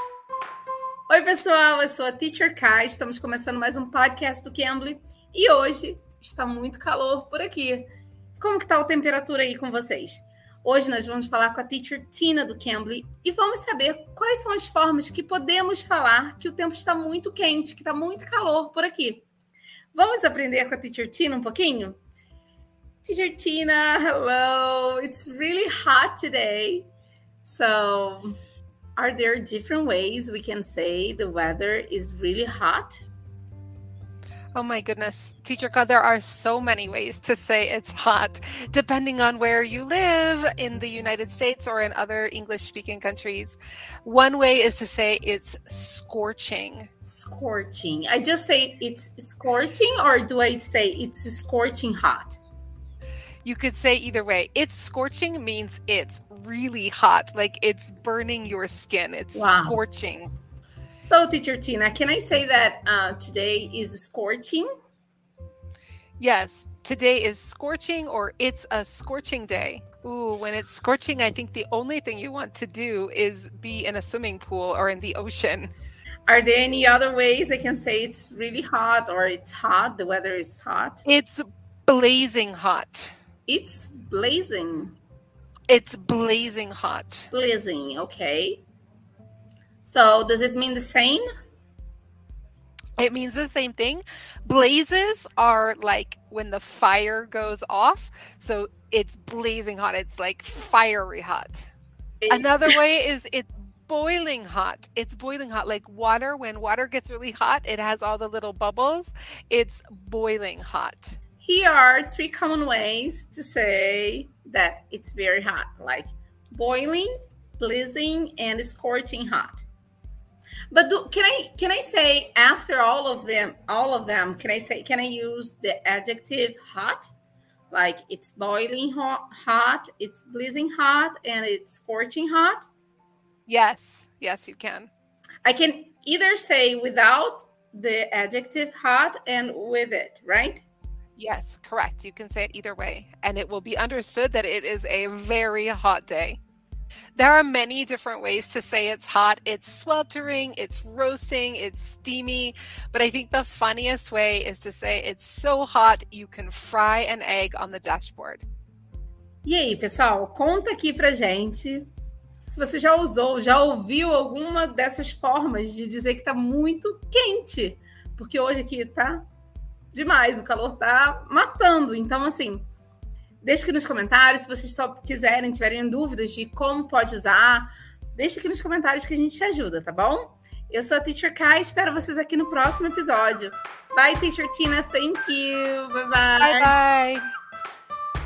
Oi, pessoal, eu sou a Teacher Kai. Estamos começando mais um podcast do Cambly e hoje está muito calor por aqui. Como que tá a temperatura aí com vocês? Hoje nós vamos falar com a Teacher Tina do Cambly e vamos saber quais são as formas que podemos falar que o tempo está muito quente, que está muito calor por aqui. Vamos aprender com a Teacher Tina um pouquinho? Teacher Tina, hello. It's really hot today. So, are there different ways we can say the weather is really hot? Oh my goodness, Teacher God, there are so many ways to say it's hot, depending on where you live in the United States or in other English speaking countries. One way is to say it's scorching. Scorching. I just say it's scorching, or do I say it's scorching hot? You could say either way. It's scorching means it's really hot, like it's burning your skin. It's wow. scorching. So, teacher Tina, can I say that uh, today is scorching? Yes, today is scorching or it's a scorching day. Ooh, when it's scorching, I think the only thing you want to do is be in a swimming pool or in the ocean. Are there any other ways I can say it's really hot or it's hot? The weather is hot. It's blazing hot. It's blazing. It's blazing hot. Blazing, okay. So does it mean the same? It means the same thing. Blazes are like when the fire goes off. So it's blazing hot. It's like fiery hot. Another way is it's boiling hot. It's boiling hot. Like water, when water gets really hot, it has all the little bubbles. It's boiling hot. Here are three common ways to say that it's very hot, like boiling, blazing, and scorching hot. But do, can I can I say after all of them, all of them, can I say can I use the adjective hot? Like it's boiling hot, hot, it's blazing hot, and it's scorching hot? Yes, yes, you can. I can either say without the adjective hot and with it, right? Yes, correct. You can say it either way, and it will be understood that it is a very hot day. There are many different ways to say it's hot. It's sweltering, it's roasting, it's steamy, but I think the funniest way is to say it's so hot you can fry an egg on the dashboard. E aí, pessoal, conta aqui pra gente se você já usou, já ouviu alguma dessas formas de dizer que tá muito quente, porque hoje aqui tá demais, o calor tá matando. Então, assim, deixe aqui nos comentários, se vocês só quiserem, tiverem dúvidas de como pode usar, deixe aqui nos comentários que a gente te ajuda, tá bom? Eu sou a Teacher Kai, espero vocês aqui no próximo episódio. Bye, Teacher Tina. Thank you. Bye bye. Bye bye.